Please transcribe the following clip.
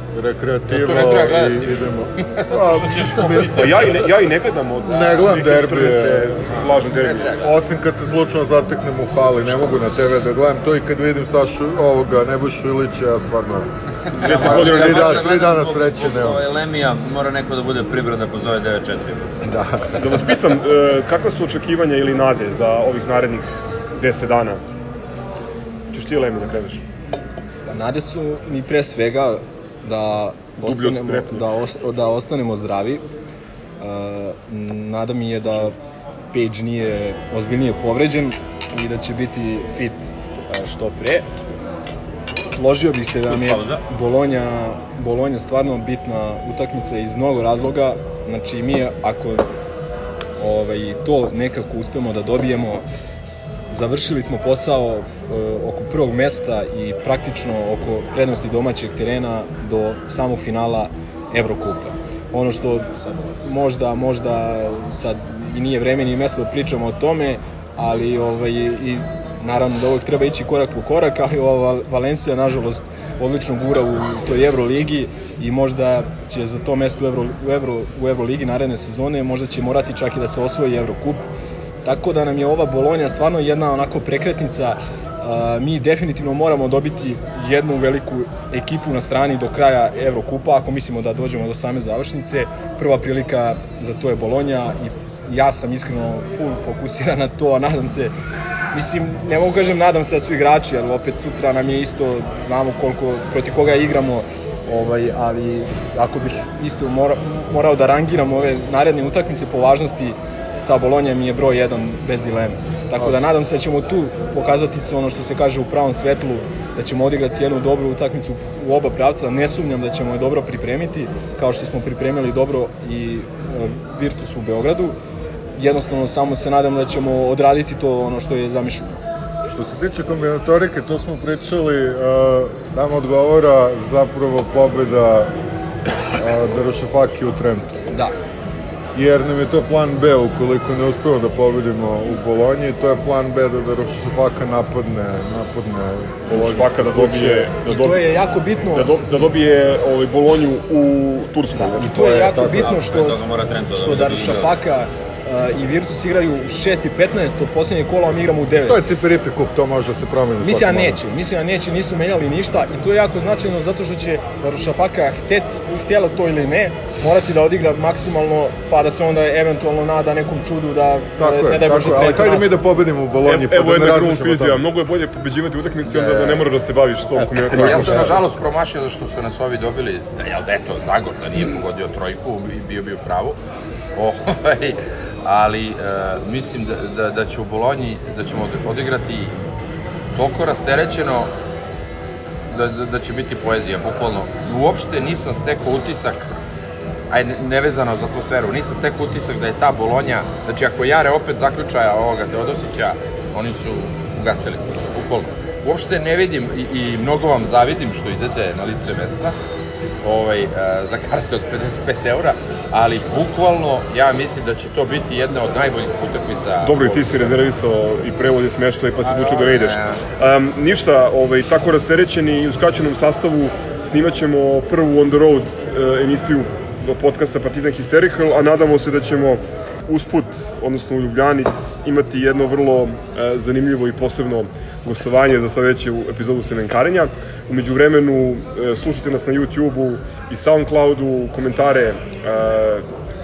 rekreativo To ne treba gledati. i idemo. Pa, Pa ja i ne, ja i ne gledam od Ne gledam 2014. derbije. lažne derbije. Osim kad se slučajno zateknem u hali, ne mogu na TV da gledam to i kad vidim Sašu ovoga Nebojšu Ilića, ja stvarno... 10 godina tri, ne da, tri dana sreće nemam. Ovaj Lemija mora neko da bude pribran da pozove 9-4. Da. Da vas pitam, e, kakva su očekivanja ili nade za ovih narednih 10 dana? Ćeš ti Lemi da kreneš? Pa nade su mi pre svega da ostanemo, da, os, da ostanemo zdravi. Uh, nada mi je da Page nije ozbiljnije povređen i da će biti fit uh, što pre. Složio bih se da mi je. Bolonja, Bolonja stvarno bitna utakmica iz mnogo razloga. Znači mi ako ovaj, to nekako uspemo da dobijemo, završili smo posao e, oko prvog mesta i praktično oko prednosti domaćeg terena do samog finala Evrokupa. Ono što možda, možda sad i nije vreme ni mesto da pričamo o tome, ali ovaj, i naravno da uvek treba ići korak po korak, ali ova Val- Valencija nažalost odlično gura u toj Euroligi i možda će za to mesto u, Euro, u, Euro, u Euroligi naredne sezone možda će morati čak i da se osvoji Evrokup. Tako da nam je ova Bolonja stvarno jedna onako prekretnica. Mi definitivno moramo dobiti jednu veliku ekipu na strani do kraja Evrokupa, ako mislimo da dođemo do same završnice. Prva prilika za to je Bolonja i ja sam iskreno full fokusiran na to, a nadam se, mislim, ne mogu kažem nadam se da su igrači, jer opet sutra nam je isto, znamo koliko, protiv koga igramo, ovaj, ali ako bih isto mora, morao da rangiram ove naredne utakmice po važnosti, ta Bolonja mi je broj 1 bez dileme. Tako da nadam se da ćemo tu pokazati se ono što se kaže u pravom svetlu, da ćemo odigrati jednu dobru utakmicu u oba pravca. Ne sumnjam da ćemo je dobro pripremiti, kao što smo pripremili dobro i e, Virtus u Beogradu. Jednostavno samo se nadam da ćemo odraditi to ono što je zamišljeno. Što se tiče kombinatorike, to smo pričali, uh, nam odgovara zapravo pobeda uh, Darušafaki u Trentu. Da, Jer nam je to plan B ukoliko ne uspemo da pobedimo u Bolonji, to je plan B da Darušafaka napadne, napadne Bolonju. Švaka da dobije, da i to dobije, je jako bitno. da, do, da dobije ovaj, Bolonju u Turskoj. Da, znači, i to je jako tako, bitno da, što, mora Trento da što uh, i Virtus igraju u 6 i 15 od poslednjeg kola, a mi igramo u 9. To je Ciperipi kup, to može da se promeni. Mislim da neće, mislim da neće, nisu menjali ništa i to je jako značajno zato što će Darušafaka hteti, htjela to ili ne, morati da odigra maksimalno pa da se onda eventualno nada nekom čudu da Tako ne je, daj tako Bože je, ali hajde mi da pobedimo u Bolonji, Evo, pa evo da ne razmišljamo o krunka izjava, tome. mnogo je bolje pobeđivati utakmici onda da ne moraš da se baviš tom kombinatorom. Ja sam nažalost promašio da što su nas ovi dobili, da jel da eto, Zagor da nije pogodio trojku i bio bi u pravu. Ovaj, ali e, mislim da, da, da će u Bolonji, da ćemo od- odigrati toliko rasterećeno da, da, da će biti poezija, bukvalno. Uopšte nisam stekao utisak aj ne- nevezano za atmosferu, nisam stekao utisak da je ta Bolonja, znači ako jare opet zaključaja ovoga Teodosića, oni su ugasili, bukvalno. Uopšte ne vidim i, i mnogo vam zavidim što idete na lice mesta, ovaj, za karte od 55 eura, ali bukvalno ja mislim da će to biti jedna od najboljih utakmica. Dobro, i ti si rezervisao i prevod i smeštaj, pa si odlučio da ideš. Um, ništa, ovaj, tako rasterećeni i u skraćenom sastavu snimat ćemo prvu on the road uh, emisiju podcasta Partizan Hysterical, a nadamo se da ćemo usput, odnosno u Ljubljani, imati jedno vrlo e, zanimljivo i posebno gostovanje za sledeću epizodu Semenkarenja. Umeđu vremenu e, slušajte nas na YouTube-u i Soundcloudu, komentare e,